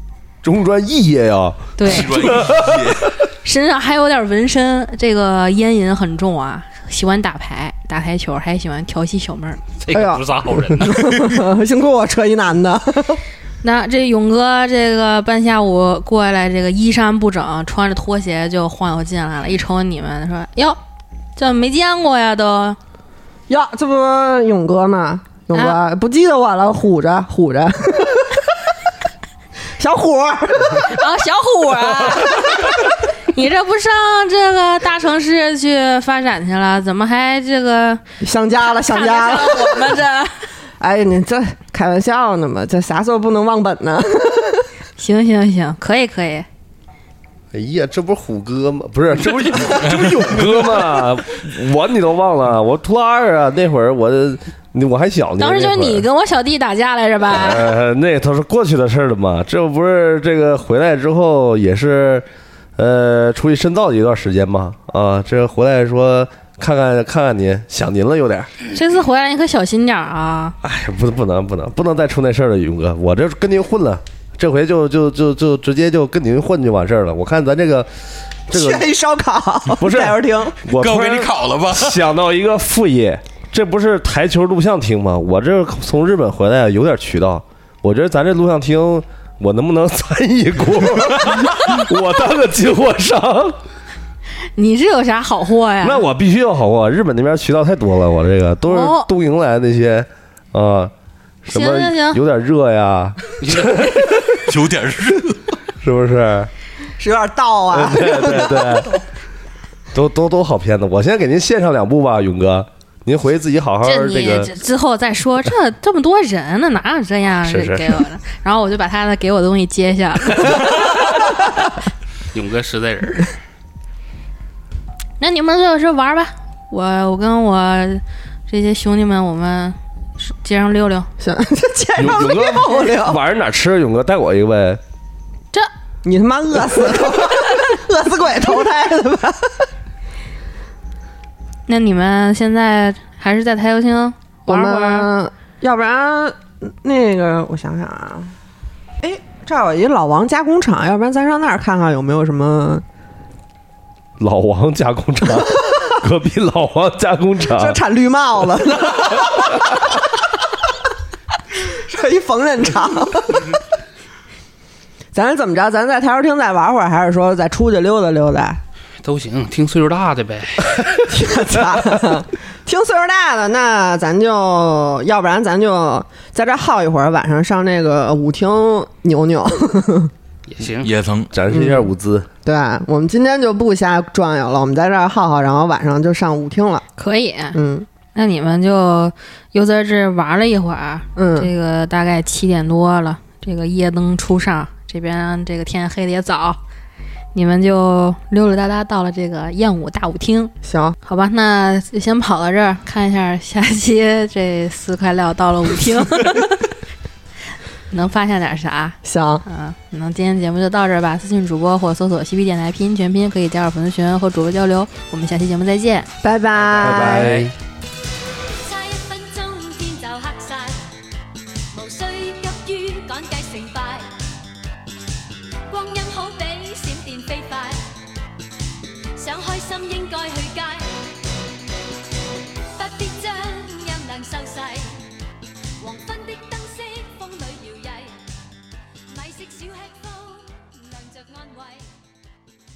中专肄业呀，对， 专业身上还有点纹身，这个烟瘾很重啊，喜欢打牌、打台球，还喜欢调戏小妹儿。这哎个呀不是啥好人 呢，幸亏我车一男的，那这勇哥这个半下午过来，这个衣衫不整，穿着拖鞋就晃悠进来了，一瞅你们说哟，这没见过呀都。啊呀，这不勇哥吗？勇哥、啊不记得我了，唬着唬着。 小伙儿，啊，小虎啊， 你这不上这个大城市去发展去了，怎么还这个想家了，想家看了得。上我们这？哎，你这开玩笑呢嘛？这啥时候不能忘本呢？行行行，可以可以，哎呀，这不是虎哥吗？不是，这不是这不是勇哥吗？我你都忘了，我初二啊，那会儿我我还小呢。当时就是那会儿你跟我小弟打架来着吧？呃，那都是过去的事儿了嘛。这不是这个回来之后也是，呃，出去深造一段时间嘛。啊，这回来说看看看看您，想您了有点儿。这次回来你可小心点儿啊！哎， 不不能不能不能再出那事儿了，勇哥，我这跟您混了，这回就就就就直接就跟您混就完事儿了。我看咱这个这 个，一烧烤，不是待会儿听。我哥，突我给然你烤了 吧。想到一个副业，这不是台球录像厅吗？我这从日本回来有点渠道，我觉得咱这录像厅，我能不 能参与过？我当个进货商，你是有啥好货哎呀？那我必须要好货。日本那边渠道太多了，我这个都是哦东营来的那些啊、什行么行行，有点热呀，有点热，是不是？是有点倒啊！对对对，都都都好片子。我先给您献上两部吧，勇哥，您回去自己好好这这你个这之后再说，这这么多人呢，哪有这样是是给我的？然后我就把他的给我的东西接下了。 勇哥实在人儿，那你们就是玩儿吧，我我跟我这些兄弟们，我们街上溜溜。行， 这街勇上勇溜哥溜，晚上哪吃？勇哥带我一个呗。这你他妈饿死 了，饿死鬼投胎了吧？那你们现在还是在台球厅 我玩会儿？们要不然那个，我想想啊，哎，这儿有一老王加工厂，要不然咱上那儿看看有没有什么？老王加 工厂，隔壁老王加工这厂，产绿帽子 呢，这一缝纫 厂。咱是怎么着？咱在台球厅再玩会儿，还是说再出去溜达溜达？都行，听岁数大的呗。我操！ 听岁数大的，那咱就要不然咱就在这儿耗一会儿，晚上上那个舞厅扭扭。也行，也曾展示一嗯下舞姿。对，我们今天就不瞎转悠了，我们在这儿耗耗，然后晚上就上舞厅了。可以，嗯那你们就又在这玩了一会儿。嗯，这个大概七点多了，这个夜灯初上，这边这个天黑的也早，你们就溜溜达达到了这个燕舞大舞厅。行，好吧，那就先跑到这儿，看一下下期这四块料到了舞厅，能发现点啥？行，嗯，那今天节目就到这儿吧。私信主播或搜索“西皮电台”拼音全拼，可以加入粉丝群和主播交流。我们下期节目再见。拜拜拜拜。差一分鐘天就黑晒，無需急於趕計成敗。光陰好比閃電飛快，想開心應該去街，不必將音量收細。黃昏的燈飾風裏搖曳，米色小吃風亮着安慰。